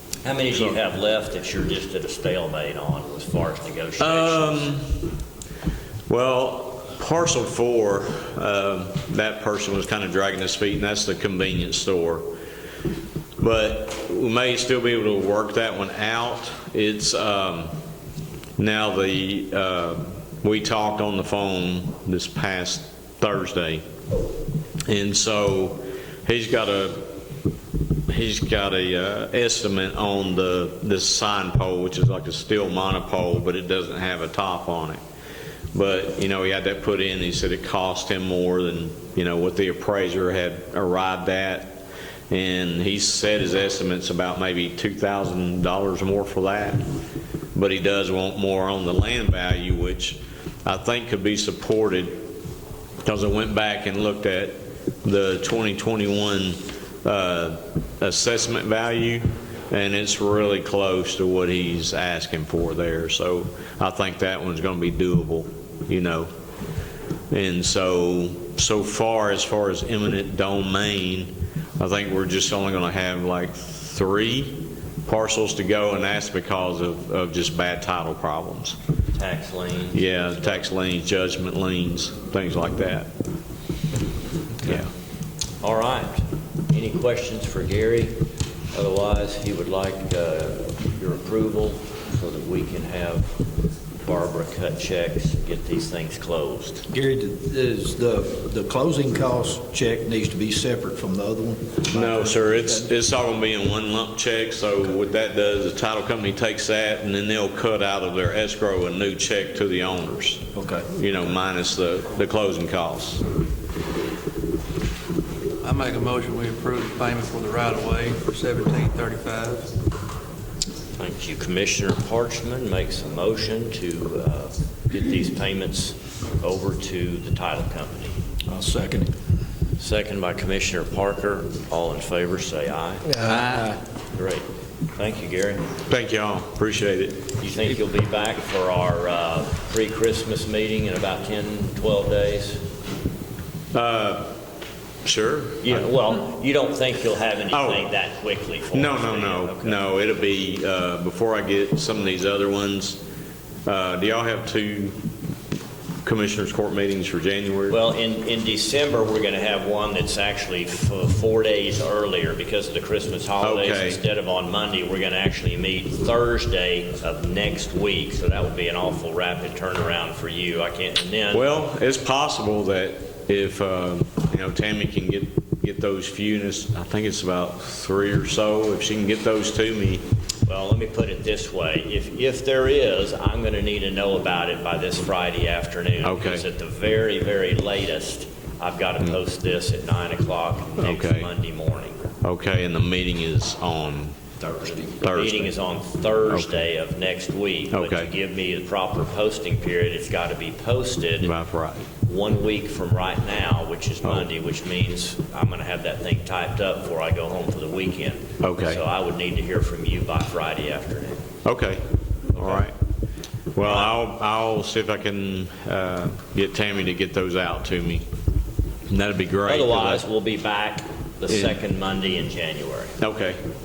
How many do you have left that you're just at a stalemate on as far as negotiations? Um, well, parcel four, um, that person was kind of dragging his feet, and that's the convenience store. But we may still be able to work that one out. It's, um, now the, uh, we talked on the phone this past Thursday. And so he's got a, he's got a uh, estimate on the, this sign pole, which is like a steel monopole, but it doesn't have a top on it. But, you know, he had that put in, he said it cost him more than, you know, what the appraiser had arrived at. And he said his estimate's about maybe $2,000 more for that. But he does want more on the land value, which I think could be supported because I went back and looked at the 2021 uh, assessment value, and it's really close to what he's asking for there. So I think that one's going to be doable, you know. And so, so far, as far as eminent domain, I think we're just only going to have like three parcels to go, and that's because of, of just bad title problems. Tax lien? Yeah, tax liens, judgment liens, things like that. Yeah. All right. Any questions for Gary? Otherwise, he would like uh, your approval so that we can have Barbara cut checks and get these things closed. Gary, is the, the closing cost check needs to be separate from the other one? No, sir, it's, it's all gonna be in one lump check, so what that does, the title company takes that, and then they'll cut out of their escrow a new check to the owners, Okay. you know, minus the, the closing costs. I make a motion, we approve the payment for the right-of-way for seventeen thirty-five. Thank you. Commissioner Parchman makes a motion to uh, get these payments over to the title company. I'll second it. Second by Commissioner Parker. All in favor, say aye. Great. Thank you, Gary. Thank y'all, appreciate it. You think you'll be back for our uh, pre-Christmas meeting in about 10, 12 days? Uh, Sure? Yeah, well, you don't think you'll have Oh. anything that quickly for us? No, do no, you? no, Okay. no, it'll be, uh, before I get some of these other ones, uh, do y'all have two commissioners' court meetings for January? Well, in, in December, we're going to have one that's actually f- four days earlier because of the Christmas holidays. Okay. Instead of on Monday, we're going to actually meet Thursday of next week, so that would be an awful rapid turnaround for you. I can't, and then... Well, it's possible that if, uh, you know, Tammy can get, get those few, and it's- I think it's about three or so, if she can get those to me, Well, let me put it this way. If, if there is, I'm going to need to know about it by this Friday afternoon. Okay. Mm-hmm. Because at the very, very latest, I've got to post this at 9 o'clock next Okay. Monday morning. okay, and the meeting is on, Thursday. The Thursday. meeting is on Thursday of next week. But Okay. to give me the proper posting period, it's got to be posted by Friday. one week from right now, which is Oh. Monday, which means I'm going to have that thing typed up before I go home for the weekend. Okay. So I would need to hear from you by Friday afternoon. Okay, all right. Well, I'll, I'll see if I can uh, get Tammy to get those out to me. And that'd be great. 'cause I- Otherwise, we'll be back the Yeah. second Monday in January. Okay,